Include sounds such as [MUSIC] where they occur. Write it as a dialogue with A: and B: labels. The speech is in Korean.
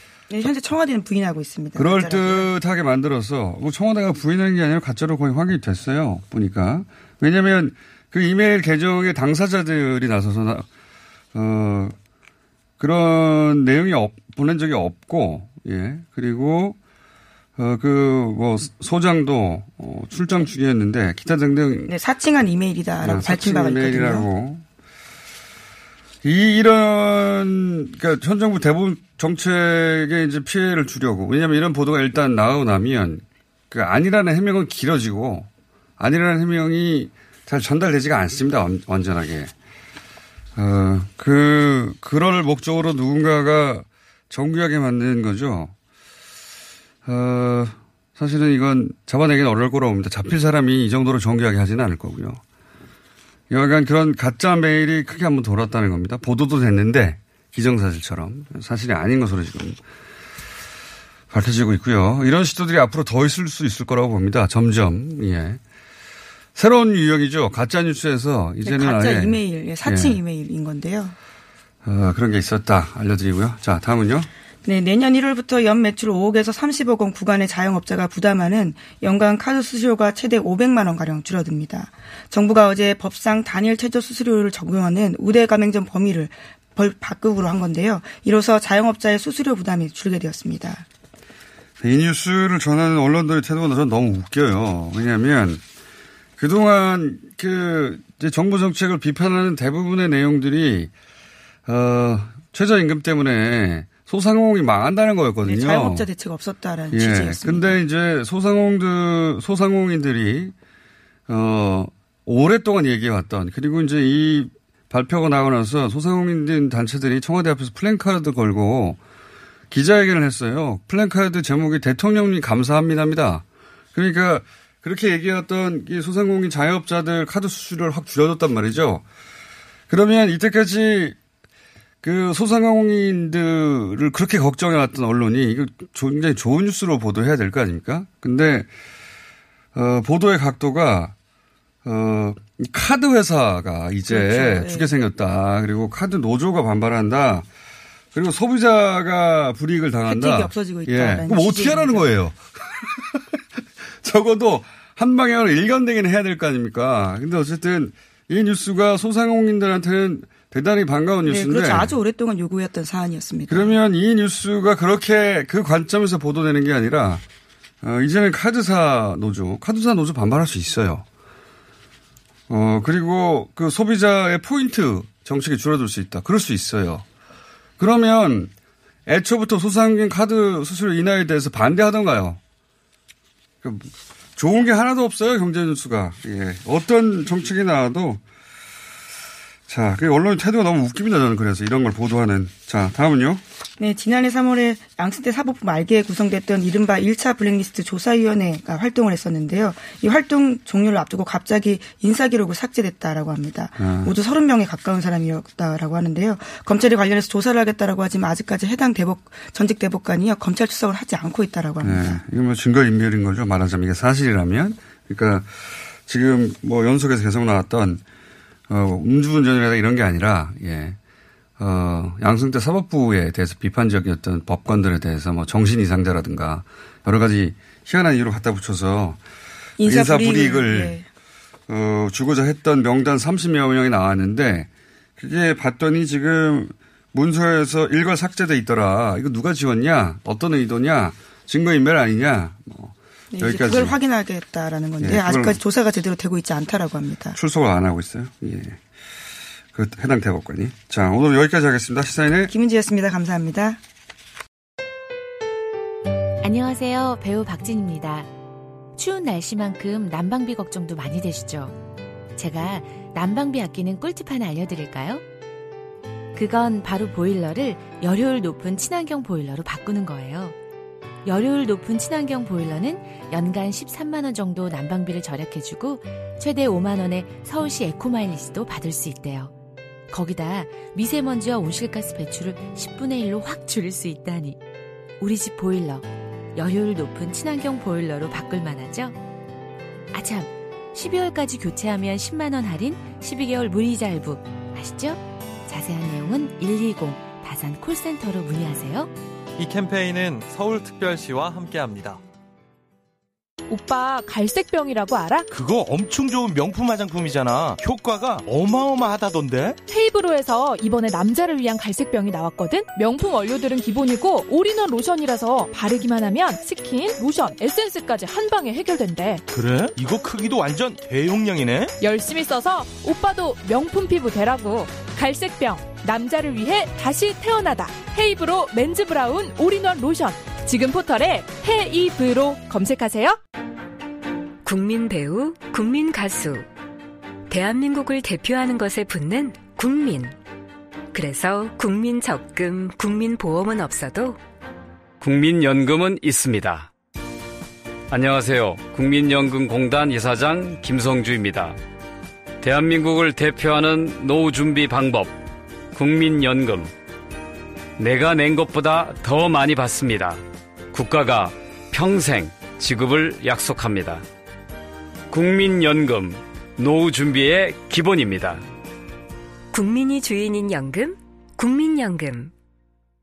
A: 네, 현재 청와대는 부인하고 있습니다.
B: 그럴. 듯하게 만들어서 뭐 청와대가 부인하는 게 아니라 가짜로 거의 확인이 됐어요. 보니까 왜냐하면 그 이메일 계정의 당사자들이 나서서 나, 어 그런 내용이 없, 보낸 적이 없고 예 그리고 어 그 뭐 소장도 어, 출장 중이었는데 기타 등등
A: 네, 사칭한 이메일이다라고 밝힌 바가 있거든요.
B: 아, 이메일이라고. 이, 이런, 그니까, 현 정부 대부분 정책에 이제 피해를 주려고. 왜냐면 하 이런 보도가 일단 나오고 나면, 그, 아니라는 해명은 길어지고, 아니라는 해명이 잘 전달되지가 않습니다. 완- 완전하게. 어, 그, 그럴 목적으로 누군가가 정교하게 만든 거죠. 어, 사실은 이건 잡아내기는 어려울 거라고 봅니다. 잡힐 사람이 이 정도로 정교하게 하지는 않을 거고요. 여하간 그런 가짜 메일이 크게 한번 돌았다는 겁니다. 보도도 됐는데 기정사실처럼 사실이 아닌 것으로 지금 밝혀지고 있고요. 이런 시도들이 앞으로 더 있을 수 있을 거라고 봅니다. 점점 예. 새로운 유형이죠. 가짜 뉴스에서
A: 네,
B: 이제는
A: 가짜
B: 아예
A: 이메일, 예, 사칭
B: 예.
A: 이메일인 건데요.
B: 어, 그런 게 있었다 알려드리고요. 자 다음은요.
A: 네, 내년 1월부터 연 매출 5억에서 30억 원 구간의 자영업자가 부담하는 연간 카드 수수료가 최대 500만 원 가량 줄어듭니다. 정부가 어제 법상 단일 최저 수수료를 적용하는 우대 가맹점 범위를 벌 바극으로 한 건데요. 이로써 자영업자의 수수료 부담이 줄게 되었습니다.
B: 이 뉴스를 전하는 언론들의 태도가 저는 너무 웃겨요. 왜냐하면 그동안 그 정부 정책을 비판하는 대부분의 내용들이 어 최저임금 때문에 소상공인이 망한다는 거였거든요.
A: 네, 자영업자 대책 없었다라는
B: 예.
A: 취지였습니다.
B: 근데 이제 소상공들 소상공인들이 어 오랫동안 얘기해왔던 그리고 이제 이 발표가 나고 나서 소상공인 단체들이 청와대 앞에서 플랜카드 걸고 기자회견을 했어요. 플랜카드 제목이 대통령님 감사합니다입니다. 그러니까 그렇게 얘기했던 이 소상공인 자영업자들 카드 수수료를 확 줄여줬단 말이죠. 그러면 이때까지 그 소상공인들을 그렇게 걱정해왔던 언론이 이거 굉장히 좋은 뉴스로 보도해야 될 거 아닙니까? 근데 어, 보도의 각도가 어, 이 카드 회사가 이제
A: 그렇죠. 예.
B: 죽게 생겼다. 그리고 카드 노조가 반발한다. 그리고 소비자가 불이익을 당한다.
A: 혜택이 없어지고
B: 예.
A: 있다라는
B: 그럼 어떻게 하라는. 거예요? [LAUGHS] 적어도 한 방향으로 일관되기는 해야 될 거 아닙니까? 근데 어쨌든 이 뉴스가 소상공인들한테는 대단히 반가운
A: 네,
B: 뉴스인데.
A: 그렇죠. 아주 오랫동안 요구했던 사안이었습니다.
B: 그러면 이 뉴스가 그렇게 그 관점에서 보도되는 게 아니라 어, 이제는 카드사 노조, 카드사 노조 반발할 수 있어요. 어, 그리고 그 소비자의 포인트 정책이 줄어들 수 있다. 그럴 수 있어요. 그러면 애초부터 소상공인 카드 수수료 인하에 대해서 반대하던가요? 그 좋은 게 하나도 없어요, 경제 뉴스가. 예. 어떤 정책이 나와도 자, 그 언론의 태도가 너무 웃깁니다, 저는 그래서 이런 걸 보도하는. 자, 다음은요.
A: 네, 지난해 3월에 양승태 사법부 말기에 구성됐던 이른바 1차 블랙리스트 조사위원회가 활동을 했었는데요. 이 활동 종료를 앞두고 갑자기 인사기록을 삭제됐다라고 합니다.
B: 아.
A: 모두 30명에 가까운 사람이었다라고 하는데요. 검찰이 관련해서 조사를 하겠다라고 하지만 아직까지 해당 대법, 전직 대법관이요. 검찰 수석을 하지 않고 있다라고 합니다.
B: 네. 이거 뭐 증거 인멸인 거죠. 말하자면 이게 사실이라면. 그러니까 지금 뭐 연속해서 계속 나왔던 어, 음주운전이라다 이런 게 아니라, 예. 어, 양승태 사법부에 대해서 비판적이었던 법관들에 대해서 뭐 정신 이상자라든가 여러 가지 희한한 이유로 갖다 붙여서
A: 인사
B: 인사
A: 불이익을, 예.
B: 어, 주고자 했던 명단 30여 명이 나왔는데 그게 봤더니 지금 문서에서 일괄 삭제돼 있더라. 이거 누가 지웠냐? 어떤 의도냐? 증거인멸 아니냐? 뭐
A: 네,
B: 여기까지
A: 그걸 확인하겠다라는 건데
B: 예,
A: 아직까지 조사가 제대로 되고 있지 않다라고 합니다.
B: 출석을 안 하고 있어요. 예. 그 해당 대법관이. 자, 오늘 여기까지 하겠습니다. 시사인의
A: 김은지였습니다. 감사합니다.
C: 안녕하세요. 배우 박진입니다. 추운 날씨만큼 난방비 걱정도 많이 되시죠? 제가 난방비 아끼는 꿀팁 하나 알려드릴까요? 그건 바로 보일러를 열효율 높은 친환경 보일러로 바꾸는 거예요. 열효율 높은 친환경 보일러는 연간 13만원 정도 난방비를 절약해주고 최대 5만원의 서울시 에코마일리지도 받을 수 있대요. 거기다 미세먼지와 온실가스 배출을 10분의 1로 확 줄일 수 있다니. 우리 집 보일러. 여효율 높은 친환경 보일러로 바꿀 만하죠? 아참, 12월까지 교체하면 10만원 할인, 12개월 무이자 할부. 아시죠? 자세한 내용은 120 다산 콜센터로 문의하세요.
D: 이 캠페인은 서울특별시와 함께합니다.
E: 오빠 갈색병이라고 알아?
F: 그거 엄청 좋은 명품 화장품이잖아. 효과가 어마어마하다던데?
E: 헤이브로에서 이번에 남자를 위한 갈색병이 나왔거든? 명품 원료들은 기본이고 올인원 로션이라서 바르기만 하면 스킨, 로션, 에센스까지 한 방에 해결된대.
F: 그래? 이거 크기도 완전 대용량이네?
E: 열심히 써서 오빠도 명품 피부 되라고. 갈색병, 남자를 위해 다시 태어나다. 헤이브로 맨즈 브라운 올인원 로션. 지금 포털에 헤이브로 검색하세요.
G: 국민 배우, 국민 가수. 대한민국을 대표하는 것에 붙는 국민. 그래서 국민 적금, 국민 보험은 없어도
H: 국민연금은 있습니다. 안녕하세요. 국민연금공단 이사장 김성주입니다. 대한민국을 대표하는 노후 준비 방법, 국민연금. 내가 낸 것보다 더 많이 받습니다. 국가가 평생 지급을 약속합니다. 국민연금, 노후 준비의 기본입니다.
G: 국민이 주인인 연금, 국민연금.